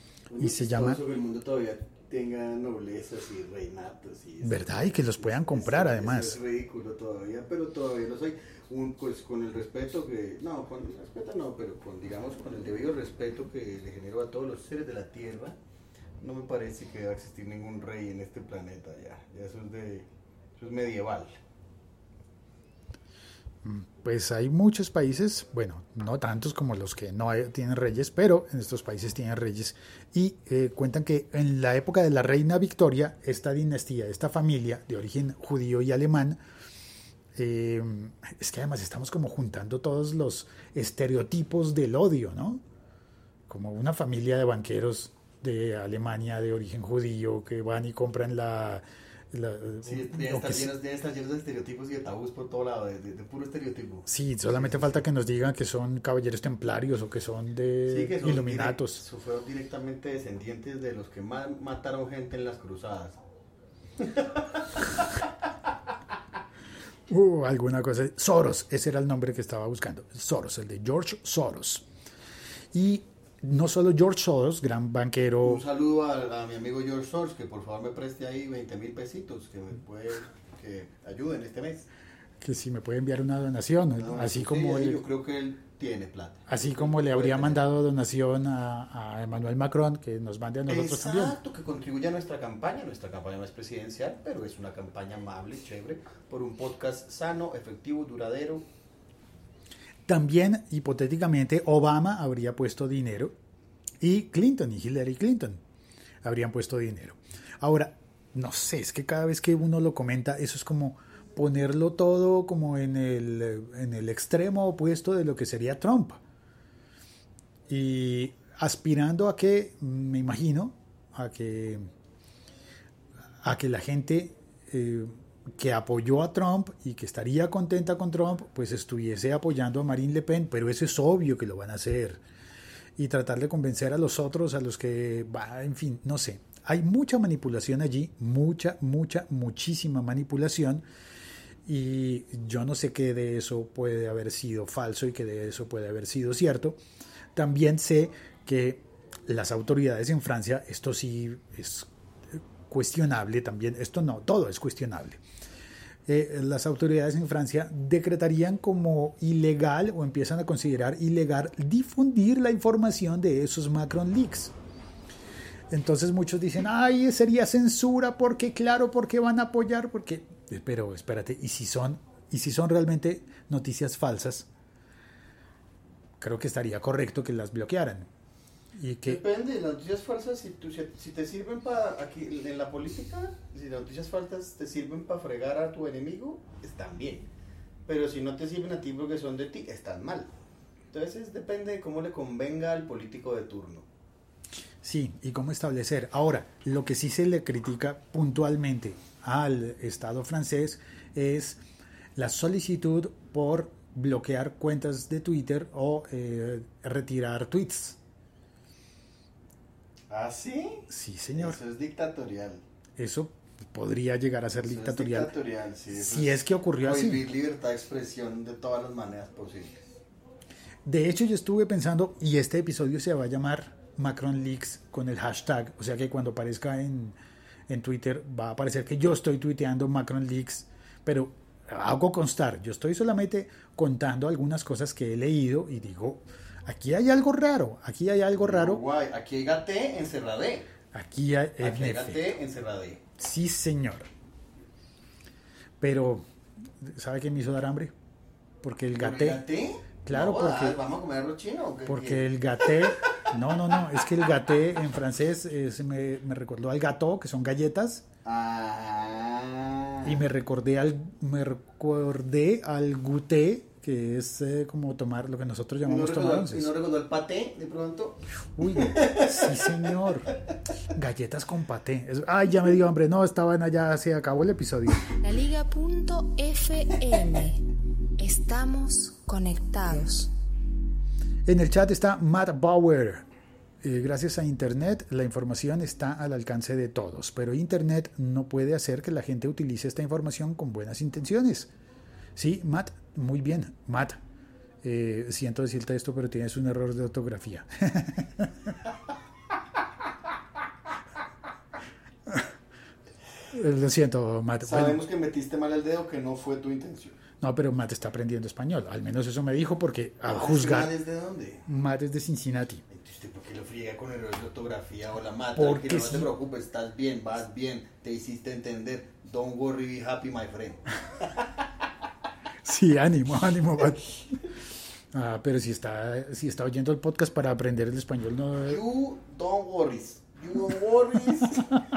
y se llama... Que el mundo todavía tenga noblezas y reinatos. Y ¿Verdad? Y que los puedan comprar además. Es ridículo todavía, pero todavía los hay un, pues con el respeto que, no, con el respeto no, pero con, digamos, con el debido respeto que le genero a todos los seres de la Tierra, no me parece que va a existir ningún rey en este planeta ya, ya eso es, de, eso es medieval. Mm, pues hay muchos países, bueno, no tantos como los que no tienen reyes, pero en estos países tienen reyes y eh, cuentan que en la época de la reina Victoria, esta dinastía, esta familia de origen judío y alemán, eh, es que además estamos como juntando todos los estereotipos del odio, ¿no? Como una familia de banqueros de Alemania de origen judío que van y compran la... sí, deben estar, llenos, de estereotipos y de tabús por todo lado, de, puro estereotipo. Sí, solamente falta que nos digan que son caballeros templarios o que son de sí, que son iluminatos. fueron directamente descendientes de los que mataron gente en las cruzadas. Uh, alguna cosa. Soros, ese era el nombre que estaba buscando. Soros, el de George Soros. Y no solo George Soros, gran banquero. Un saludo a, mi amigo George Soros, que por favor me preste ahí 20 mil pesitos, que me puede, que ayuden este mes. Que si me puede enviar una donación, así como yo creo que él tiene plata. Así como le habría mandado donación a, a, Emmanuel Macron, que nos mande a nosotros también. Exacto, que contribuya a nuestra campaña. Nuestra campaña no es presidencial, pero es una campaña amable, chévere, por un podcast sano, efectivo, duradero. También, hipotéticamente, Obama habría puesto dinero y Clinton y Hillary Clinton habrían puesto dinero. Ahora, no sé, es que cada vez que uno lo comenta, eso es como ponerlo todo como en el, en el extremo opuesto de lo que sería Trump. Y aspirando a que, me imagino, a que, a que la gente eh, que apoyó a Trump y que estaría contenta con Trump, pues estuviese apoyando a Marine Le Pen, pero eso es obvio que lo van a hacer. Y tratar de convencer a los otros, a los que, va, en fin, no sé. Hay mucha manipulación allí, mucha, mucha, muchísima manipulación. Y yo no sé qué de eso puede haber sido falso y qué de eso puede haber sido cierto. También sé que las autoridades en Francia, esto sí es cuestionable también, esto no, todo es cuestionable. Eh, las autoridades en Francia decretarían como ilegal o empiezan a considerar ilegal difundir la información de esos Macron Leaks. Entonces muchos dicen, ay, sería censura porque, claro, porque van a apoyar, porque, pero espérate, ¿y si son, y si son realmente noticias falsas? Creo que estaría correcto que las bloquearan. Y que, Depende, las noticias falsas, si, tú, si, si te sirven para, aquí en la política, si las noticias falsas te sirven para fregar a tu enemigo, están bien. Pero si no te sirven a ti porque son de ti, están mal. Entonces depende de cómo le convenga al político de turno. Sí, y cómo establecer. Ahora, lo que sí se le critica puntualmente al Estado francés es la solicitud por bloquear cuentas de Twitter o eh, retirar tweets. ¿Ah, sí? Sí, señor. Eso es dictatorial. Eso podría llegar a ser Eso dictatorial. Es dictatorial, sí. Eso Si es que ocurrió así. Libertad de expresión de todas las maneras posibles. De hecho, yo estuve pensando, y este episodio se va a llamar Macron Leaks con el hashtag, o sea que cuando aparezca en, en Twitter va a aparecer que yo estoy tuiteando Macron Leaks, pero hago constar, yo estoy solamente contando algunas cosas que he leído y digo, aquí hay algo raro, aquí hay algo raro, Guay, aquí hay gaté encerradé. aquí hay, Aquí hay gaté encerradé. Sí, señor. Pero, ¿sabe qué me hizo dar hambre? Porque el ¿Por el gaté, gaté? Claro, No, porque- ah, ¿Vamos a comer arroz chino o qué? porque el gaté, no, no, no, es que el gaté en francés eh, se me, me recordó al gato, que son galletas, Ah. y me recordé al, me recordé al goûter, que es eh, como tomar lo que nosotros ¿Y no, llamamos tomar recordó, y no recordó el paté de pronto? Uy, sí, señor. Galletas con paté. Es- ay, ya me dio hambre. No, estaban allá, se acabó el episodio. La Liga.fm. Estamos conectados. En el chat está Matt Bauer. Eh, gracias a Internet la información está al alcance de todos, pero Internet no puede hacer que la gente utilice esta información con buenas intenciones. Sí, Matt, muy bien, Matt. eh, siento decirte esto, pero tienes un error de ortografía. Lo siento, Matt. Sabemos que metiste mal el dedo, que no fue tu intención. No, pero Matt está aprendiendo español. Al menos eso me dijo porque Ah, juzgar, ¿Desde dónde? Matt es de Cincinnati. ¿Usted por qué lo friega con errores de ortografía o la mata? Porque que no sí. te preocupes, estás bien, vas bien, te hiciste entender. Don't worry, be happy, my friend. Sí, ánimo, ánimo. Matt. Ah, pero si está, si está oyendo el podcast para aprender el español, no. You don't worry. You don't worry.